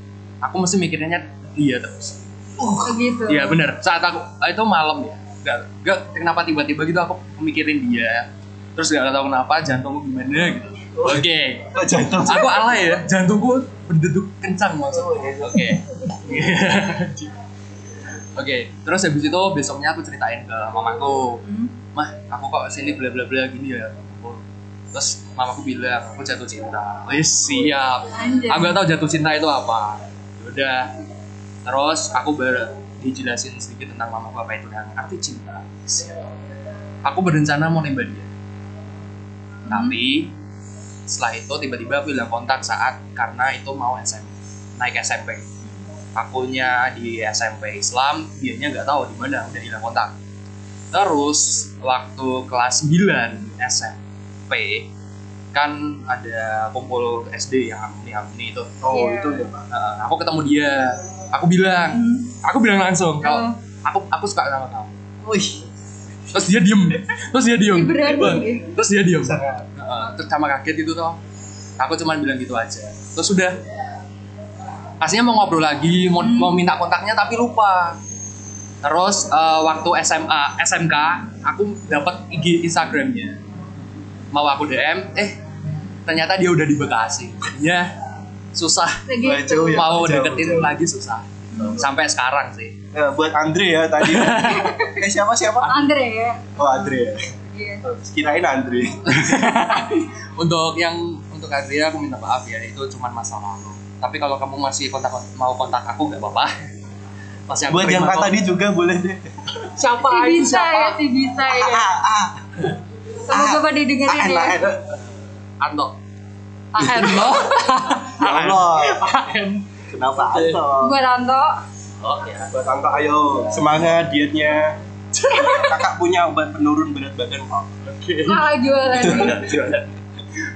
aku mesti mikirnya dia terus. Begitu. Iya bener, saat aku eh, itu malam ya, nggak nggak kenapa tiba-tiba gitu aku mikirin dia, terus nggak tahu kenapa jantungku gimana gitu. Oke, kok jantung sih? aku alay ya, Oh, iya, jantungku berdetak kencang maksudnya. Oke. Oke, terus habis itu besoknya aku ceritain ke mamaku Hmm. mah aku kok sini bla bla bla gini ya terus mamaku bilang aku jatuh cinta wes siap Anjay. aku gak tahu jatuh cinta itu apa Ya udah terus aku baru dijelasin sedikit tentang mamaku apa itu dan arti cinta siap aku berencana mau nembak dia tapi setelah itu tiba-tiba aku hilang kontak saat karena itu mau SMP naik SMP akunya di SMP Islam dianya nggak tahu di mana udah hilang kontak Terus waktu kelas 9 SMP kan ada kumpul SD yang alumni alumni itu. Oh, Iya. itu ya, Pak. Nah, aku ketemu dia, aku bilang, Hmm. aku bilang Oh. langsung kalau aku aku suka sama kamu. Wih, Terus dia diem, terus dia diem, Berani. Bang. terus dia diem. sangat. Heeh, terus sama kaget gitu toh aku cuman bilang gitu aja terus sudah pastinya mau ngobrol lagi mau, mau minta kontaknya tapi lupa terus eh, waktu SMA SMK aku dapat IG Instagramnya mau aku DM eh ternyata dia udah di Bekasi ya susah Begitu. Wah, jauh ya. mau jauh, jauh. deketin lagi susah sampai sekarang sih Nah, buat Andre ya tadi. eh siapa siapa? Andre ya. Oh Andre ya. Iya. Kirain Andre. untuk yang untuk Adria aku minta maaf ya itu cuma masa lalu tapi kalau kamu masih kontak mau kontak aku nggak apa-apa masih aku Buat yang terima kata kok. tadi juga boleh deh. siapa Si Ain, Gita siapa ya, si Gita ya. Semoga pada dengerin Ah, ya. Ah, enak, enak. Anto Aen lo Ya Allah. Aen Kenapa Anto? Gue Ranto. oke Buat Anto ayo semangat dietnya. Kakak punya obat penurun berat badan kok. Iya. Malah jualan. nih.